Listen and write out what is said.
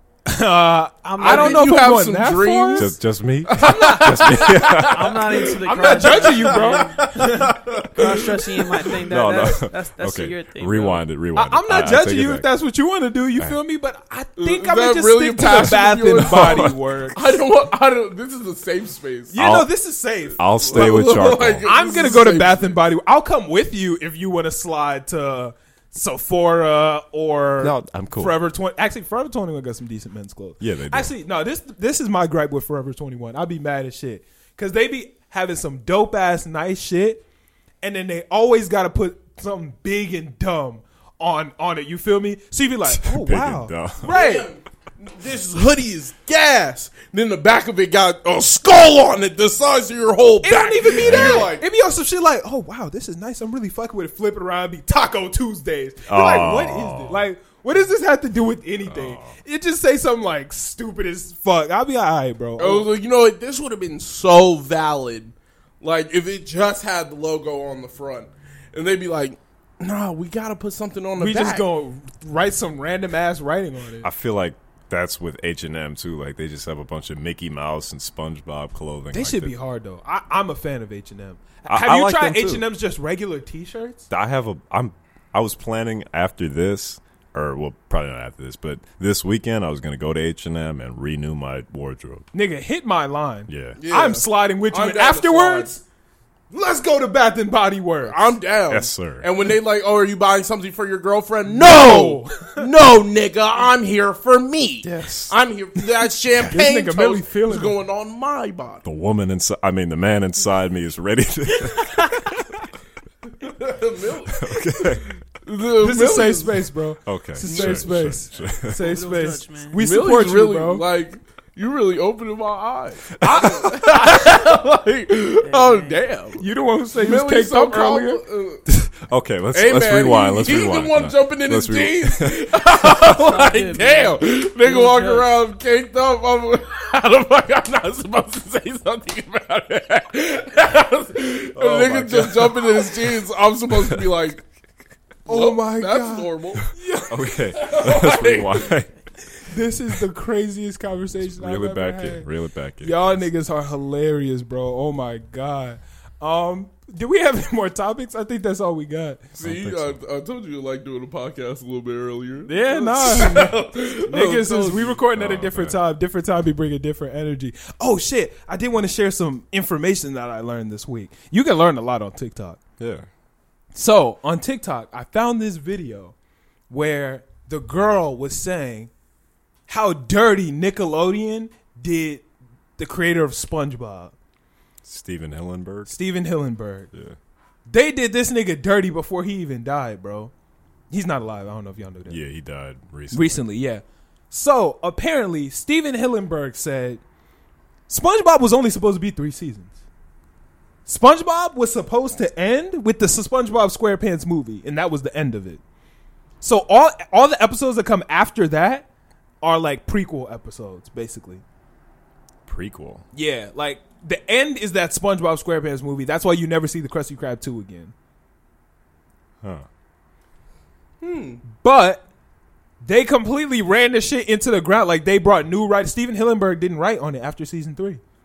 Uh, I'm I I do not mean, know if you I'm have going some that far. dreams. Just, just me. I'm not into the I'm not judging you, bro. cross dressing in my thing. That, no, no. that's, that's, that's okay. your thing. bro. rewind it. I, Rewind. it. I'm not I- I judging take it you if back. that's what you want to do. You feel me? But I think Uh, Is I'm gonna that just really stick to the passion bath of yours? and body work. I don't. want- I don't. This is a safe space. You I'll- know, this is safe. I'll stay Oh with Like, charcoal. I'm this gonna is go to safe Bath and Body. Works. I'll come with you if you want to slide to Sephora or No, I'm cool. Forever Twenty. Actually, Forever Twenty One got some decent men's clothes. Yeah, they do. Actually, no. This this is my gripe with Forever Twenty One. I'd be mad as shit because they be having some dope ass nice shit, and then they always got to put something big and dumb on on it. You feel me? So you be like, oh Big and wow, dumb. right? This hoodie is gas. Then the back of it got a skull on it, the size of your whole. It back. don't even be And you're that. Like, it be on some shit like, oh wow, this is nice. I'm really fucking with it. Flip it around, be Taco Tuesdays. You're like, what is this? Like, what does this have to do with anything? It just say something like stupid as fuck. I'll be all right, bro. I was like, you know what? This would have been so valid, like if it just had the logo on the front, and they'd be like, "Nah, we gotta put something on the we back." just gonna write some random ass writing on it. I feel like that's with H and M too. Like they just have a bunch of Mickey Mouse and SpongeBob clothing. They like should that. be hard though. I, I'm a fan of H and M. I- Have I you like tried them, H too. and M's just regular T-shirts? I have a. I'm. I was planning after this, or well, probably not after this, but this weekend I was gonna go to H and M and renew my wardrobe. Nigga, hit my line. Yeah. Yeah. I'm sliding with you. I'm and down to afterwards, let's go to Bath and Body Works. I'm down. Yes, sir. And when they like, oh, are you buying something for your girlfriend? No, no, nigga, I'm here for me. Yes. I'm here. That champagne This nigga toast really feeling is it. going on my body. The woman inside. I mean, the man inside me is ready to. The milk. This is safe space, bro. Okay, This is sure, safe space. sure, Safe Don't space. touch, man. we Millie's support you, really, bro. Like you really opened my eyes. like, oh damn. you the one who said you was Millie's caked so up earlier. compli- uh, okay, let's Hey, let's man, rewind. he- let's he's rewind. the one No, jumping in let's his re- jeans. like, good, damn, nigga was walk good. around caked up. I'm, how the fuck I'm not supposed to say something about it? If Oh my nigga just jumping in his jeans. I'm supposed to be like, Oh my that's god, normal. Okay, let's rewind. this is the craziest conversation I've Reel ever it back had. in. Reel it back in. Y'all niggas are hilarious, bro. Oh my god. Um, do we have any more topics? I think that's all we got. See, think I, I told you I like doing a podcast a little bit earlier. Yeah, nah. Niggas is we recording at a Oh, different man. time. Different time, we bring a different energy. Oh shit! I did want to share some information that I learned this week. You can learn a lot on TikTok. Yeah. So on TikTok, I found this video where the girl was saying how dirty Nickelodeon did the creator of SpongeBob, Steven Hillenberg. Steven Hillenberg. Yeah. They did this nigga dirty before he even died, bro. He's not alive. I don't know if y'all know that. Yeah, he died recently. Recently, yeah. So apparently, Steven Hillenberg said SpongeBob was only supposed to be three seasons. SpongeBob was supposed to end with the SpongeBob SquarePants movie, and that was the end of it. So all all the episodes that come after that are like prequel episodes, basically. Prequel. Yeah, like the end is that SpongeBob SquarePants movie. That's why you never see the Krusty Krab two again. Huh. But they completely ran the shit into the ground. Like they brought new writers. Steven Hillenberg didn't write on it after season three.